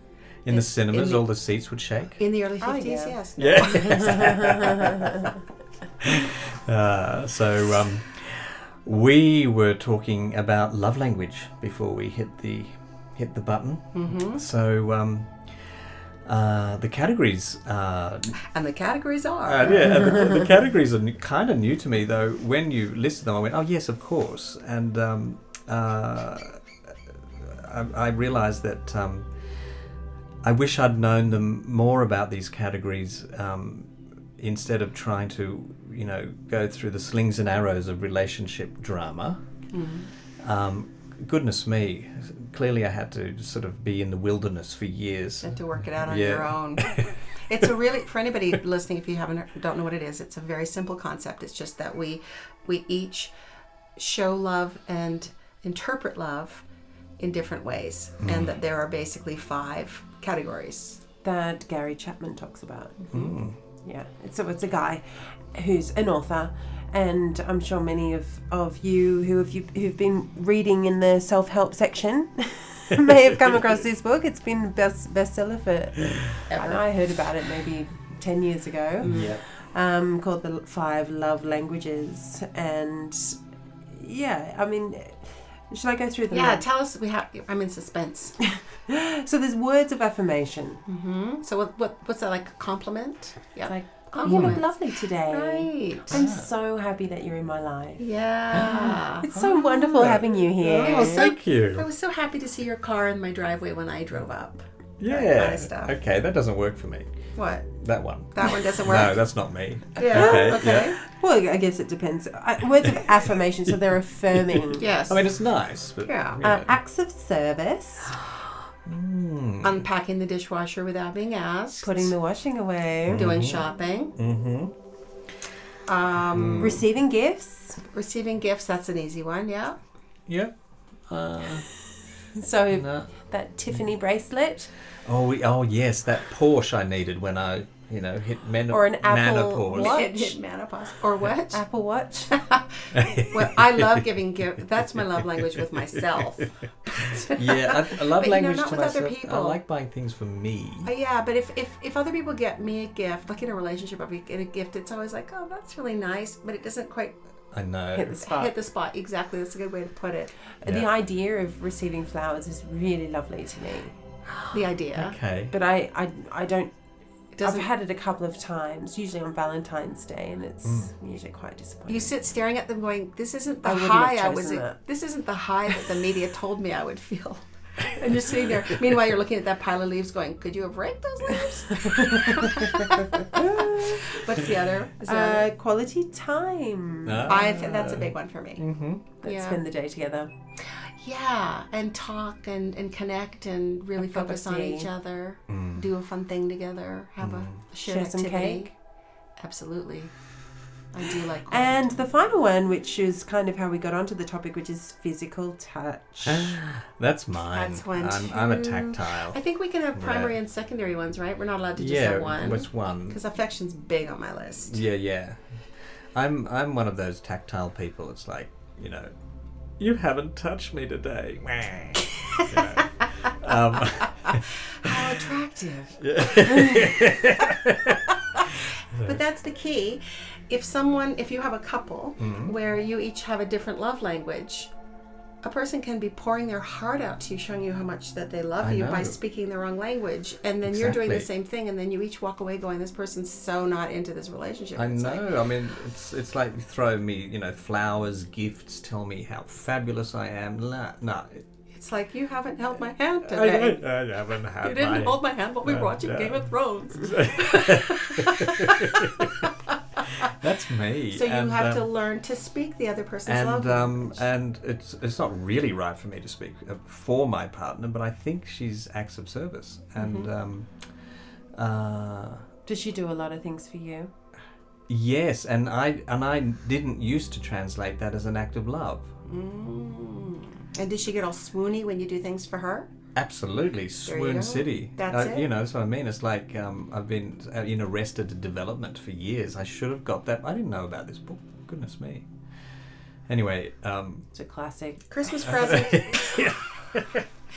In the cinemas, the- all the seats would shake. In the early Oh, 50s, yeah. yes. Yeah. uh, so um, we were talking about love language before we hit the hit the button. hmm So um, uh, the categories are And the categories are. uh, yeah, the, the categories are kind of new to me though. When you listed them, I went, "Oh yes, of course," and um, uh, I, I realised that um, I wish I'd known them more about these categories um, instead of trying to, you know, go through the slings and arrows of relationship drama. Mm-hmm. Um, goodness me, clearly I had to sort of be in the wilderness for years. And to work it out on Yeah. your own. It's a really for anybody listening if you haven't don't know what it is. It's a very simple concept. It's just that we we each show love and interpret love in different ways, Mm. and that there are basically five categories. that Gary Chapman talks about. Mm. Yeah, It's- so it's a guy who's an author, and I'm sure many of, of you who have you, who've been reading in the self help section may have come across this book. It's been best bestseller for. And I heard about it maybe ten years ago. Yeah. um, called the Five Love Languages, and yeah, I mean, should I go through them? Yeah, now? tell us. We have. I'm in suspense. so there's words of affirmation. Mm-hmm. So what, what what's that like? A compliment? Yeah. Like, oh, you look Compliments. lovely today. Right. I'm so happy that you're in my life. Yeah. It's so wonderful having you here. Oh, thank you. I was so happy to see your car in my driveway when I drove up. Yeah. kind of stuff. Okay, that doesn't work for me. What? That one. That one doesn't No, work. that's not me. yeah. okay, Okay. Well, I guess it depends. Uh, words of affirmation, so they're affirming. Yes. I mean, it's nice, but Yeah. you know. Uh, acts of service, Mm, unpacking the dishwasher without being asked. putting the washing away, Mm-hmm. Doing shopping. mhm. Mm-hmm. Um, receiving gifts. receiving gifts. That's an easy one. Yeah. Yeah. Uh, So no. that Tiffany bracelet, Oh, we, oh yes, that Porsche I needed when I, you know, hit men Or an apple menopause. watch. Hit, hit menopause or what? Apple Watch. well, I love giving gifts. That's my love language with myself. Yeah, I, I love But, you know, language not to with other myself. I people. like buying things for me. Uh, yeah, but if, if if other people get me a gift, like in a relationship, if we get a gift, it's always like, oh, that's really nice, but it doesn't quite I Hit know. the spot. hit the spot. Exactly, that's a good way to put it. The Yeah. idea of receiving flowers is really lovely to me, The idea Okay. but I, I, I don't. It doesn't. I've had it a couple of times, usually on Valentine's Day, and it's usually quite disappointing. you sit staring at them, going, "This isn't the I wouldn't have high I chosen was. that. This isn't the high that the media told me I would feel." And just sitting there. Meanwhile, you're looking at that pile of leaves, going, "Could you have raked those leaves?" What's the other? Is there uh, another? quality time. Ah. I think that's a big one for me. Let's yeah. spend the day together. Yeah, and talk and, and connect and really cup of focus on tea. each other, Mm. do a fun thing together, have a shared Share some activity. cake. Absolutely. I do like that. And the final one, which is kind of how we got onto the topic, which is physical touch. Uh. That's mine. That's one I'm, I'm a too. tactile. I think we can have primary Yeah. and secondary ones, right? We're not allowed to just yeah, have one. what's one? Because affection's big on my list. Yeah, yeah. I'm I'm one of those tactile people. It's like you know, you haven't touched me today. You know. um, How attractive. but that's the key. If someone, if you have a couple Mm-hmm. where you each have a different love language, a person can be pouring their heart out to you, showing you how much that they love I you by know. speaking the wrong language. And then you're doing the Exactly. same thing, and then you each walk away going, This person's so not into this relationship. I It's like, know. I mean, it's it's like you throw me, you know, flowers, gifts, tell me how fabulous I am. La, no, it's like you haven't held my hand I, today. I, I haven't had You didn't my- hold my hand while we were No, watching no. Game of Thrones. That's me. So you and, have um, to learn to speak the other person's love and um, language. and it's it's not really right for me to speak uh, for my partner, but I think she's acts of Mm-hmm. service, and um, uh, Does she do a lot of things for you? Yes, and I and I didn't used to translate that as an act of love. Mm. And does she get all swoony when you do things for her? Absolutely, Swoon go. City. That's Uh, it. You know, that's what I mean. It's like um, I've been uh, in arrested development for years. I should have got that. I didn't know about this book. Goodness me. Anyway, um, It's a classic. Christmas present.